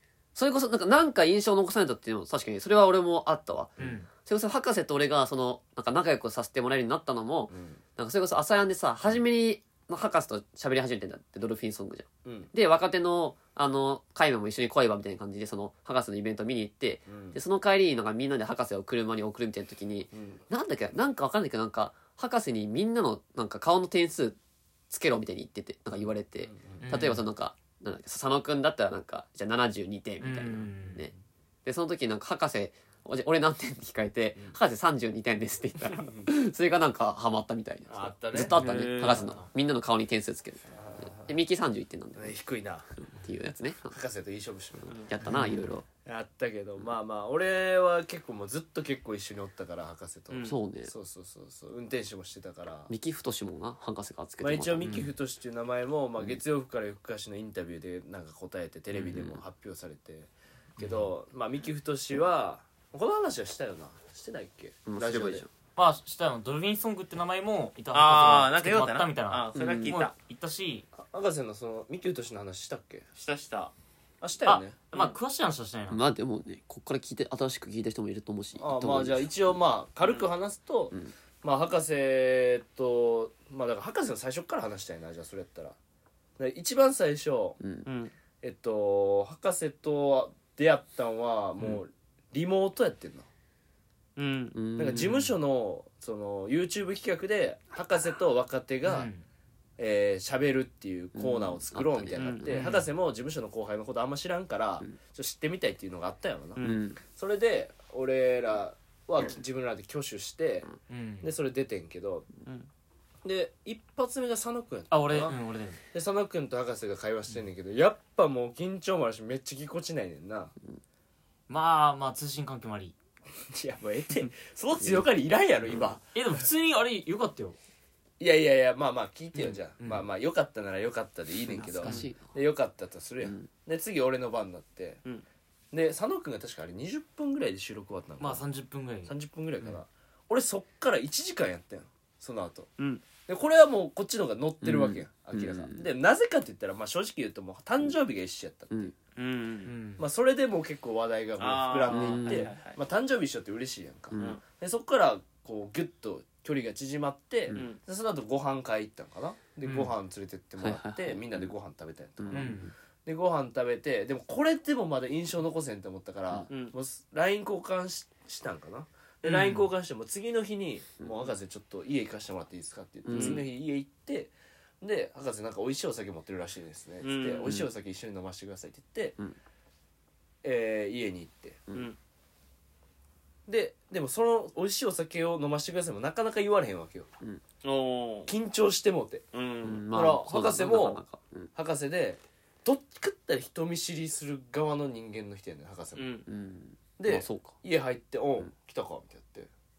それこそなんかなんか印象残されたっていうのも確かにそれは俺もあったわうんそれこそ博士と俺がそのなんか仲良くさせてもらえるようになったのもなんかそれこそ朝やんでさ初めに博士と喋り始めてんだってドルフィンソングじゃんうんで若手のあの会話も一緒に来いわみたいな感じでその博士のイベント見に行ってうんでその帰りになんかみんなで博士を車に送るみたいな時にうんなんだっけなんかわかんないけどなんか博士にみんなのなんか顔の点数つけろみたいに言っててなんか言われて例えばそのなんかなんだっけ佐野くんだったらなんかじゃあ72点みたいな、うんねでその時なんか博士おじ俺何点って聞かれて「博士32点です」って言ったらそれがなんかハマったみたいなああったねずっとあったねへー博士のみんなの顔に点数つけるでミキ31点なんだよね低いなっていうやつね博士といい勝負しようやったないろいろあったけどまあまあ俺は結構もうずっと結構一緒におったから博士と、うんそうねそうそうそうそう運転手もしてたから、ミキ太もな博士がつけまあ、て一応もらっ三木太っていう名前も、まあ、月曜日から翌日のインタビューでなんか答えてテレビでも発表されて、けど、まあ、三木太はこの話はしたよなしてないっけ、たうんラすジればオいいでじゃんまあしたらドルフィンソングって名前もいたああなん博士がつかよかけもってたならったみたいなあそれは聞いもうた言ったし、あ博士のその三木太の話したっけしたしたあしたよあねまあ詳しい話はしないな、まあでもねこっから聞いて新しく聞いた人もいると思うしあまあじゃあいい一応まあ軽く話すと、んまあ博士とまあだから博士の最初から話したいなじゃあそれやったらで一番最初うんうんえっと博士と出会ったんはもうリモートやってんの、うんうんなんか事務所のその YouTube 企画で博士と若手が、うんえー、喋るっていうコーナーを作ろうみたいになって、うんうん博士も事務所の後輩のことあんま知らんから、ちょっと知ってみたいっていうのがあったよな、ううんそれで俺らは自分らで挙手して、うんでそれ出てんけど、うんで一発目が佐野くんやったあかな俺うん俺だよで佐野くんと博士が会話してんねんけど、やっぱもう緊張もあるしめっちゃぎこちないねんなまあまあ通信環境もありいやもうええってその強がりいらんやろ今、えでも普通にあれよかったよいやいやいやまあまあ聞いてよじゃあ、うんまあまあよかったならよかったでいいねんけど懐かしいでよかったとするやん、うんで次俺の番になって、うんで佐野くんが確かあれ20分ぐらいで収録終わったのかまな、あ30分ぐらい30分ぐらいかな、俺そっから1時間やったんその後うんでこれはもうこっちの方が乗ってるわけや、うんん明らか、うんでなぜかって言ったら、まあ、正直言うともう誕生日が一緒やったってういう、んううんんまあ、それでもう結構話題がもう膨らんでいってあーはいはいはいまあ、誕生日一緒って嬉しいやんか、うんでそっからこうギュッと距離が縮まって、うんでその後ご飯会行ったんかなで、うんご飯連れてってもらって、はいはいはいみんなでご飯食べたんやったうかな、うんんでご飯食べてでもこれでもまだ印象残せんって思ったから、うんもうす LINE 交換ししたんかなでうん LINE 交換してもう次の日に「もう博士ちょっと家行かしてもらっていいですか?」って言って、うん次の日家行ってで「博士なんか美味しいお酒持ってるらしいですね」つって、うん美味しいお酒一緒に飲ませてください」って言って、うんえー家に行ってうんででもその美味しいお酒を飲ませてくださいもなかなか言われへんわけよおー緊張してもうてううんんだからそうだ博士もなかなかうん博士でどっちかって言ったら人見知りする側の人間の人やねん博士うも、んうんでまあそうか家入って「おう来たか」みたいなって